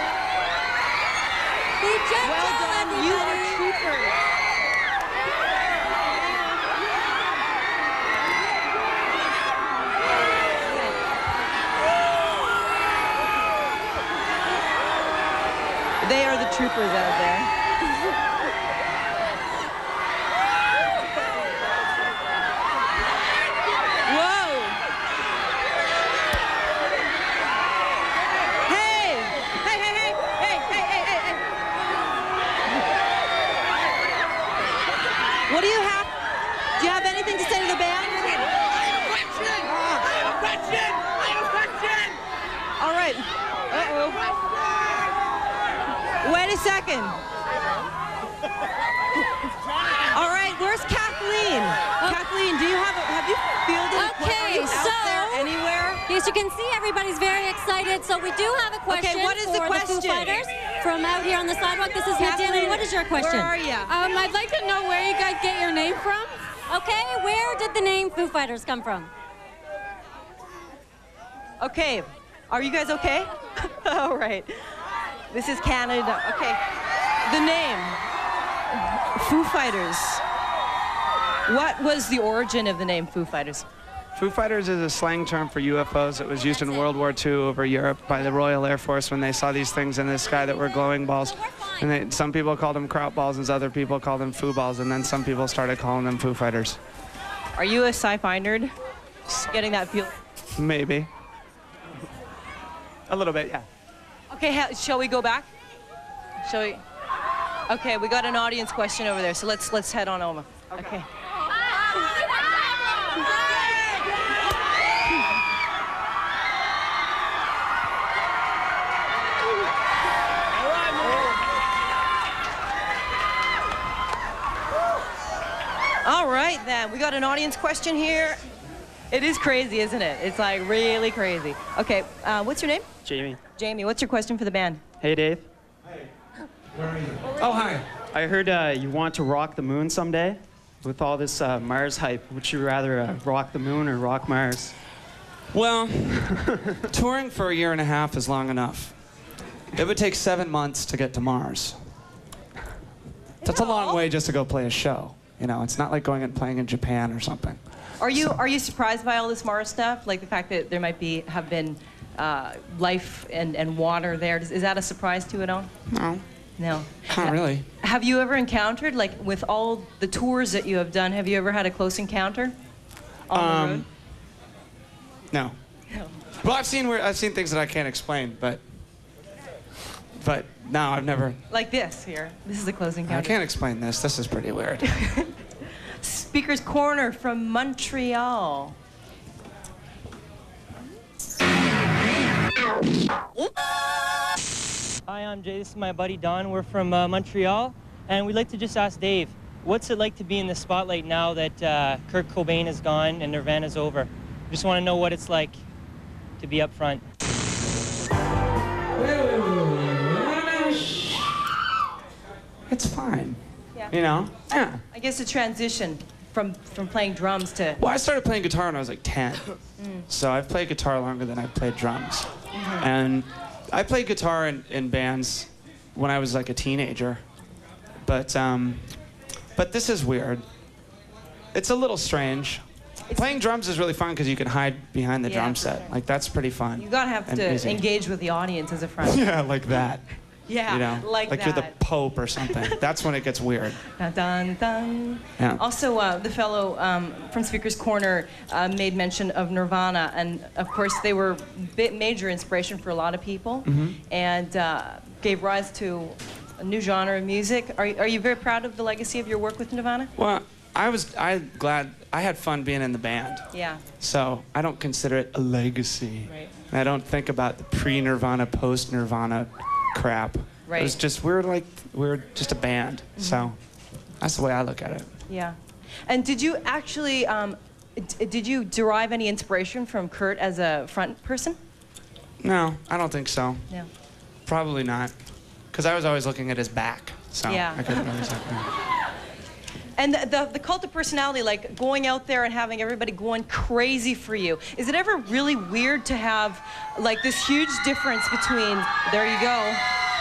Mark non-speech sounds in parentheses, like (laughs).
The gentle Well done, you are troopers. They are the troopers out there. Whoa! Hey! Hey, hey, hey! Hey, hey, hey, hey, hey! What do you have? Do you have anything to say to the band? All right. Uh-oh. Wait a second. All right, where's Kathleen? Kathleen, do you have a, have you fielded a Okay, you out so there anywhere? Yes, you can see everybody's very excited. So we do have a question what is for the Foo question? Fighters from out here on the sidewalk. This is. Kathleen, What is your question? where are ya? Um, I'd like to know where you guys get your name from. Okay, where did the name Foo Fighters come from? Okay, are you guys okay? (laughs) All right. This is Canada. Okay. The name Foo Fighters. What was the origin of the name Foo Fighters? Foo Fighters is a slang term for UFOs. It was used in World War II over Europe by the Royal Air Force when they saw these things in the sky that were glowing balls. And they, some people called them kraut balls, and other people called them foo balls, and then some people started calling them Foo Fighters. Are you a sci-fi nerd? Just getting that feel. Maybe. A little bit, yeah. Okay, ha- shall we go back? Shall we? Okay, we got an audience question over there, so let's let's head on over. Okay. All right, then. We got an audience question here. It is crazy, isn't it? It's like really crazy. Okay, uh, what's your name? Jamie. Jamie, what's your question for the band? Hey, Dave. Hey. Where are you? Oh, hi. I heard uh, you want to rock the moon someday. With all this uh, Mars hype, would you rather uh, rock the moon or rock Mars? Well, (laughs) touring for a year and a half is long enough. It would take seven months to get to Mars. That's a long way just to go play a show. You know, it's not like going and playing in Japan or something. Are you are you surprised by all this Mars stuff? Like the fact that there might be have been uh, life and, and water there. Is, is that a surprise to you at all? No. No. Not really. Have you ever encountered, like with all the tours that you have done, have you ever had a close encounter on the road? Um, No. Well, I've seen where I've seen things that I can't explain, but but no, I've never. Like this here. This is a close encounter. I can't explain this. This is pretty weird. (laughs) Speaker's Corner from Montreal. Hi, I'm Jay. This is my buddy Don. We're from uh, Montreal, and we'd like to just ask Dave, what's it like to be in the spotlight now that uh, Kurt Cobain is gone and Nirvana's over? Just want to know what it's like to be up front. It's fine. Yeah. You know? Yeah. I guess a transition from from playing drums to. Well, I started playing guitar when I was like 10. Mm. So I've played guitar longer than I've played drums. Mhm. And I played guitar in, in bands when I was like a teenager, but um, but this is weird. It's a little strange. Playing drums is really fun because you can hide behind the Yeah, drum set. Like that's pretty fun. You gotta have to easy. engage with the audience as a friend. (laughs) Yeah, like that. Yeah, you know, like, like you're the Pope or something. (laughs) That's when it gets weird. Dun, dun. Yeah. Also, uh, the fellow um, from Speaker's Corner uh, made mention of Nirvana, and of course, they were bit major inspiration for a lot of people, Mhm. and uh, gave rise to a new genre of music. Are, are you very proud of the legacy of your work with Nirvana? Well, I was I glad I had fun being in the band. Yeah. So I don't consider it a legacy. Right. I don't think about the pre-Nirvana, post-Nirvana crap. Right. It was just we were like we were just a band. Mhm. So that's the way I look at it. Yeah. And did you actually, um, d- did you derive any inspiration from Kurt as a front person? No, I don't think so. No. Probably not. Because I was always looking at his back. So Yeah. I couldn't really. And the, the, the cult of personality, like going out there and having everybody going crazy for you, is it ever really weird to have like this huge difference between, there you go,